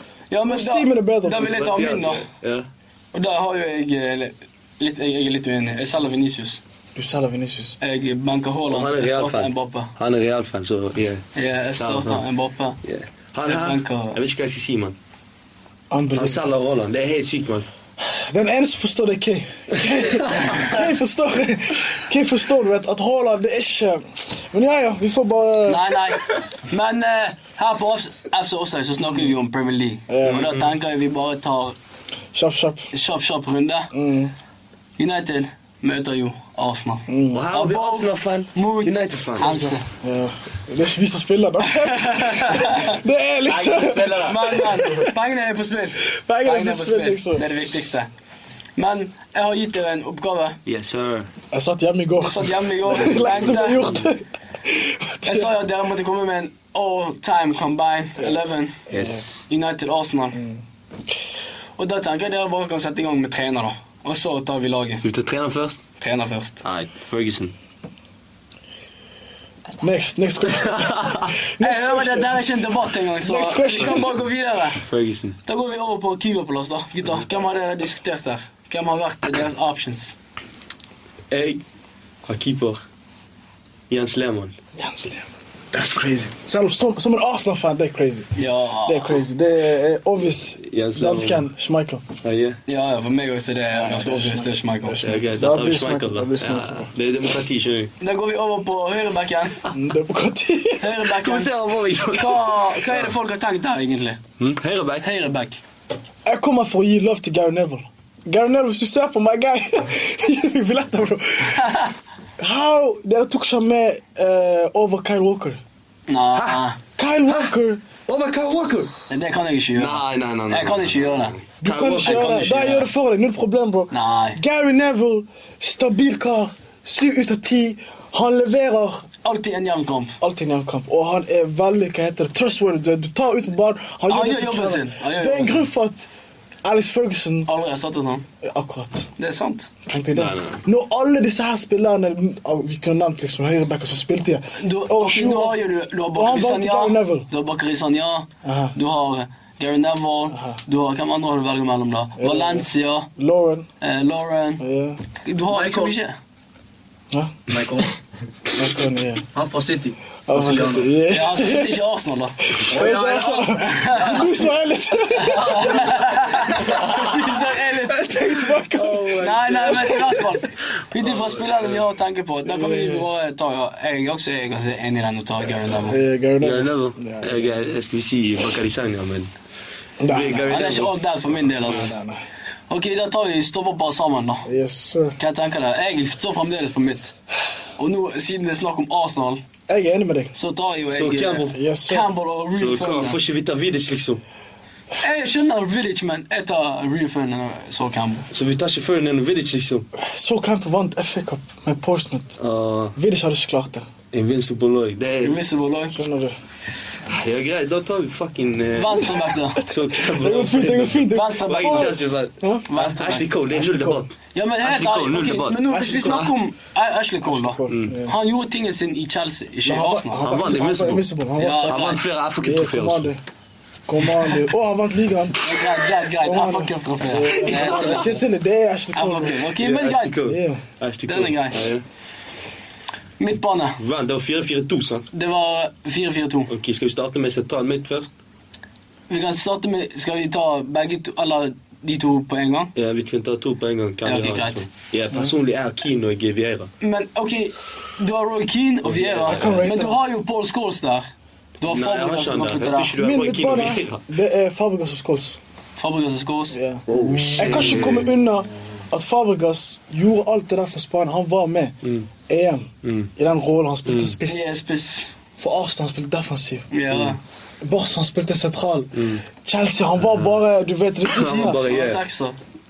Ja, men Si meg det bedre, da, da bro. vil jeg ta min, da. Ja. Og da har jo jeg eh, li- litt, jeg, jeg er litt uenig. Jeg selger Venicius. Du selger Vinicius. Jeg banker Og Oh, han Haaland. er Jeg starter Real-fan. Mbappe. Han er Real-fan, så ja. Ja, Jeg altså. starter Mbappe. ja. Han her Banker- Jeg vet ikke hva jeg skal si, mann. Han Unbelievable. selger Haaland. Det er helt sykt, mann. Den eneste som forstår det, er Kay. Kay forstår, Kay forstår du vet, at Haaland det er ikke Men ja, ja, vi får bare Nei, nei. Men eh, her på Offs- FC Offside så snakker vi om Premier League. Ja. Og da tenker jeg vi bare tar Kjapp, kjapp. en kjapp, kjapp runde. Mm. United møter jo Arsenal. Og her har vi Arsenal-fan. Mot United-fan. Helse. Ja. Det er ikke vi som spiller, da. det er liksom Men, men, pengene er på spill. Pengene er på spill, liksom. Det er det viktigste. Men jeg har gitt dere en oppgave. Yes, sir. Jeg satt hjemme i går. Jeg satt hjemme i går Det lengste tenkte- vi har gjort. Jeg sa jo at dere måtte komme med en all time combine 11. Yes. United Arsenal. Og da tenker jeg dere bare kan sette i gang med trener, da. Og så tar vi laget. Skal vi ta trener først? Trener først. Nei, Ah, Ferguson. Next, next question. Nej, det var det där jag kände bort en gång så Next vi question. kan bara gå vidare. Ferguson. Då går vi över på Kyriopoulos då. Gutta, vem har det diskuterat där? Vem har varit deras options? Jeg har keeper Jens Lehmann. Jens Lehmann. That's crazy. Selv som, som en Arsenal-fan, det er crazy. Ja, Det er crazy. Det er obvious. Jens Lehmann. Dansken, Schmeichel. Ja, ja. ja, ja, för mig också är det ganska obvious det är Ja, Schmeichel. okay, da Da tar vi blir Schmeichel, Schmeichel, da. da blir Ja, Schmeichel. det er demokrati, skjønner du. Då går vi över på högerbacken. Det er på godt tid. Högerbacken. han var liksom? Vad vad är det folk har tänkt där egentligen? Mm, Høyreback. Högerback. Jeg kommer for å gi love til Gary Neville. Gary Neville, hvis du ser på meg, Gary Gi meg billetter, bro. How Dere tok ikke med eh, over Kyle Walker. Nej, Kyle Walker! Oh my God, Walker! det kan jag inte göra. Nei, nei, nei. nei. Jeg kan ikke gjøre det. Du kan Walker- ikke gjøre kan det. ikke Da gjøre gjør det. det for deg. Null problem, bro. Nei. Gary Neville, stabil kar. Syv ut av ti. Han leverer Alltid en jernkamp. alltid i nærkamp. Og han er veldig hva heter det, trustworthy. Du- Du tar ut en ball. Han Han det gjør som jobben kreves. sin. Han gjør Det er jobben en sin. grunn for at Alex Ferguson Aldrig erstattat han. Akkurat. Det är sant. Tenkte jeg det. Nei, nei, nei. Når alle disse her spillerne av- Vi kunne nevnt liksom høyrebacker som spilte i Du, over och 20 nu år. har ju du, du har Och han Bakary valgte Gary Sanja, Neville. du har Bakary Sanja, Aha. du har eh, Gary Neville, Aha. du har, vem andra har du väljer mellan då? Ja. Valencia, Lauren. eh, Lauren, Ja. du har liksom Michael. mycket. Ja. Michael. Jeg kan ja. Han fra City. Ja, hva sier du? Ja, altså, Ja. alltså inte i Arsenal då. Ja, ja, ja. Du sa jeg litt. Jeg tenkte tilbake. nej, nej, men i alla fall. Utifrån spelaren vi har tanke på, där kommer vi bara ta, jag, jag är också är ganska enig i den och ta Gary Neville. Eh, Gary Gary Neville. Neville. Ja. Jeg, jeg, jeg skulle si Bakary Sagna, men Nei, nei, Gary Han är inte Neville. all där för min del alltså. nei, nei. Okej, då tar vi stoppar bara sammen då. Yes, sir. Kan jeg tenke deg, jeg står fremdeles på mitt. Og nå, siden det er snakk om Arsenal, Jeg er enig med deg. så tar jo jeg... eh, Så Campbell. Yes, sir. Campbell og Så Real hva, får Ferdinand. ikke vite Vidic, liksom. Jeg skjønner Vidic, men jeg tar Real Ferdinand og så Campbell. Så vi tar ikke Ferdinand og Vidic, liksom. Så Camp vant FA Cup med Portsmouth. Ah, Vidic hadde ikke klart det. Invincible Lloyd. Det er Invisible Lloyd. Skjønner du? ja, greit, da tar vi fucking eh, Venstreback da. Så Det går fint, det går fint. det går fint. Hva er Venstreback. det som skjer? Ashley Venstreback. Cole, det er null debatt. Ja, men helt Ashley Cole, ærlig, null ok, debatt. men nå, hvis vi Ashley Cole. Mm. snakker om A- Ashley Cole da. Ja. Han gjorde tingen sin i Chelsea, ikke i Han var- Arsenal. Han vant Invincible. Han Ja, vant Han vant flere Afrika-trofeer også. Kommando. Kommando. Å, han vant ligaen. Ja, Greit, greit, greit. Jeg fucker opp trofeet. Jeg Se til det, det er Ashley Cole. fucker, ok, Ja, men Ashley greit. Cole. Ja. Ashley Den er Cole. grei. Ja, ja. Midtbane. Vent, det var 4-4-2, sant? Det var 4-4-2. Ok, Skal vi starte med sentral midt først? Vi kan starte med Skal vi ta begge to Eller de to på en gang? Ja, Vi kan ta to på en gang. Kan Ja, vi ok, ha, greit. liksom. Ja, Personlig er Keane og Vieira. Men OK, du har Roy Keane og Vieira. Jeg kan rate Men du det. har jo Paul Scholes der. Du har Nei, jeg har Fabregas ikke han som har der. puttet Hørte der. ikke du jeg var Min Keane og midtbane, Vieira? det er Fabregas og Scholes. Fabregas og Scholes. Jeg Oh, shit. kan ikke komme unna at Fabregas gjorde alt det der for Spania. Han var med EM i den rollen han spilte spiss. Det er spiss. For Arsenal han spilte defensiv. Ja. Mm. Barca han spilte sentral. Chelsea han var bare Du vet det Han var bare Han er yeah. sekser.